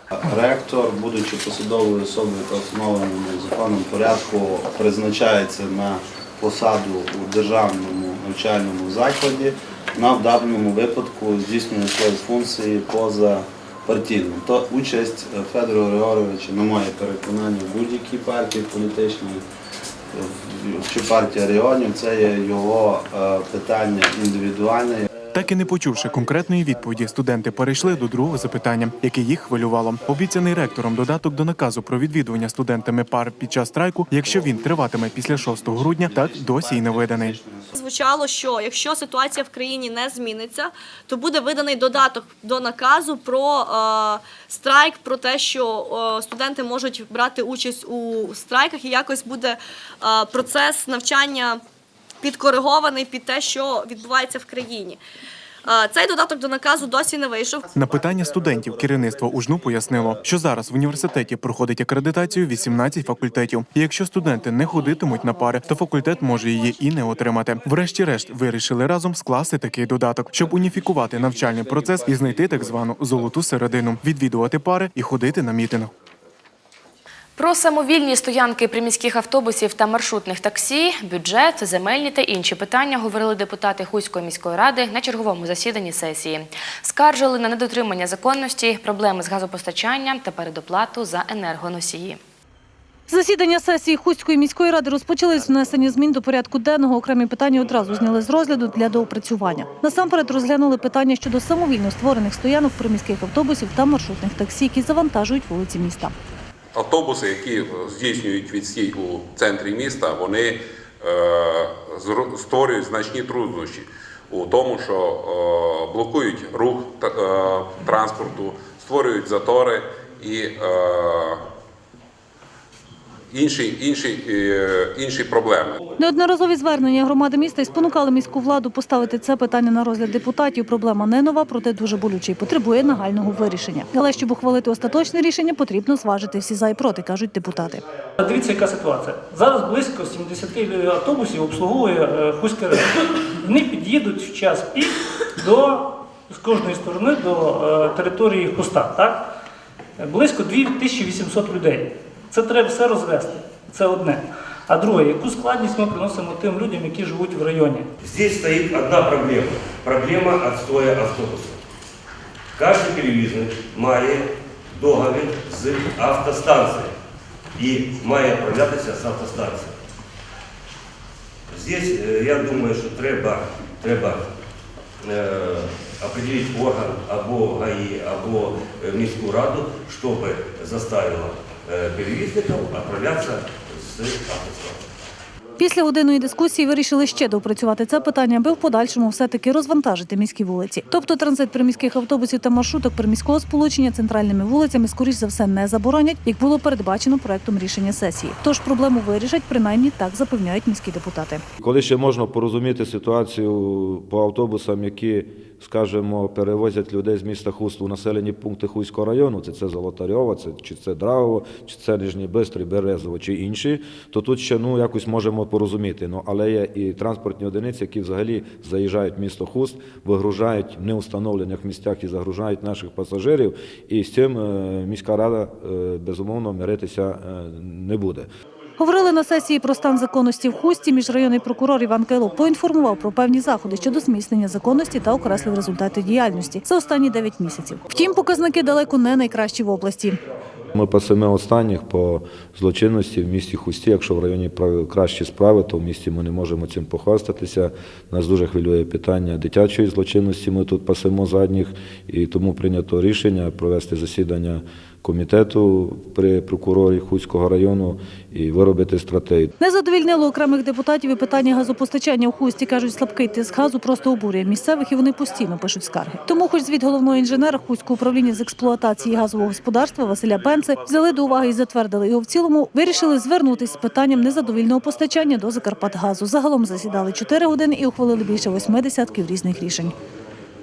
Ректор, будучи посадовою особою та встановленому законом порядку, призначається на посаду у державному навчальному закладі, на в даному випадку здійснює свої функції поза партійним. То участь Федора Григоровича, на моє переконання, будь-якій партії політичній чи партія регіонів, це є його е, питання індивідуальне. Так і не почувши конкретної відповіді, студенти перейшли до другого запитання, яке їх хвилювало. Обіцяний ректором додаток до наказу про відвідування студентами пар під час страйку, якщо він триватиме після 6 грудня, так досі й не виданий. Звучало, що якщо ситуація в країні не зміниться, то буде виданий додаток до наказу про е, страйк, про те, що е, студенти можуть брати участь у страйках, і якось буде е, процес навчання підкоригований під те, що відбувається в країні. Цей додаток до наказу досі не вийшов. На питання студентів керівництво УЖНУ пояснило, що зараз в університеті проходить акредитацію 18 факультетів. І якщо студенти не ходитимуть на пари, то факультет може її і не отримати. Врешті-решт вирішили разом скласти такий додаток, щоб уніфікувати навчальний процес і знайти так звану золоту середину, відвідувати пари і ходити на мітинг. Про самовільні стоянки приміських автобусів та маршрутних таксі, бюджет, земельні та інші питання говорили депутати Хуської міської ради на черговому засіданні сесії. Скаржили на недотримання законності, проблеми з газопостачанням та передоплату за енергоносії. Засідання сесії Хуської міської ради розпочали з внесення змін до порядку денного. Окремі питання одразу зняли з розгляду для доопрацювання. Насамперед розглянули питання щодо самовільно створених стоянок приміських автобусів та маршрутних таксі, які завантажують вулиці міста. Автобуси, які е, здійснюють відстій у центрі міста, вони е, створюють значні труднощі у тому, що е, блокують рух транспорту, створюють затори і інші, інші, е, інші проблеми. Неодноразові звернення громади міста і спонукали міську владу поставити це питання на розгляд депутатів. Проблема не нова, проте дуже болюча і потребує нагального вирішення. Але щоб ухвалити остаточне рішення, потрібно зважити всі за і проти, кажуть депутати. Дивіться, яка ситуація. Зараз близько 70 автобусів обслуговує е, Хуська район. Вони під'їдуть в час пік до, з кожної сторони до е, території Хуста. Так? Близько 2800 людей. Це треба все розвести. Це одне. А друге, яку складність ми приносимо тим людям, які живуть в районі? Здесь стоит одна проблема. Проблема отстоя автобусов. Каждый перевізник має договір з автостанцією і має відправлятися з автостанції. Здесь, е, я думаю, що треба, треба е, определить орган або ГАИ, або е, міську раду, щоб заставило е, перевізників відправлятися з автостанції. Після годинної дискусії вирішили ще допрацювати це питання, аби в подальшому все-таки розвантажити міські вулиці. Тобто транзит приміських автобусів та маршруток приміського сполучення центральними вулицями, скоріш за все, не заборонять, як було передбачено проектом рішення сесії. Тож проблему вирішать, принаймні так запевняють міські депутати. Коли ще можна порозуміти ситуацію по автобусам, які скажімо, перевозять людей з міста Хуст у населені пункти Хуського району, це, це Золотарьова, це, чи це Драгово, чи це Нижній Бистрий, Березово, чи інші, то тут ще ну, якось можемо порозуміти. Ну, але є і транспортні одиниці, які взагалі заїжджають в місто Хуст, вигружають в неустановлених місцях і загружають наших пасажирів. І з цим е, міська рада, е, безумовно, миритися е, не буде. Говорили на сесії про стан законності в Хусті. Міжрайонний прокурор Іван Кайло поінформував про певні заходи щодо зміцнення законності та окреслив результати діяльності за останні 9 місяців. Втім, показники далеко не найкращі в області. Ми пасемо останніх по злочинності в місті Хусті. Якщо в районі кращі справи, то в місті ми не можемо цим похвастатися. Нас дуже хвилює питання дитячої злочинності. Ми тут пасемо задніх, і тому прийнято рішення провести засідання комітету при прокурорі Хуського району і виробити стратегію. Не задовільнило окремих депутатів і питання газопостачання в Хусті. Кажуть, слабкий тиск газу просто обурює місцевих і вони постійно пишуть скарги. Тому, хоч звіт головного інженера Хуського управління з експлуатації газового господарства Василя Бенце взяли до уваги і затвердили його в цілому, вирішили звернутися з питанням незадовільного постачання до Закарпатгазу. Загалом засідали 4 години і ухвалили більше восьми десятків різних рішень.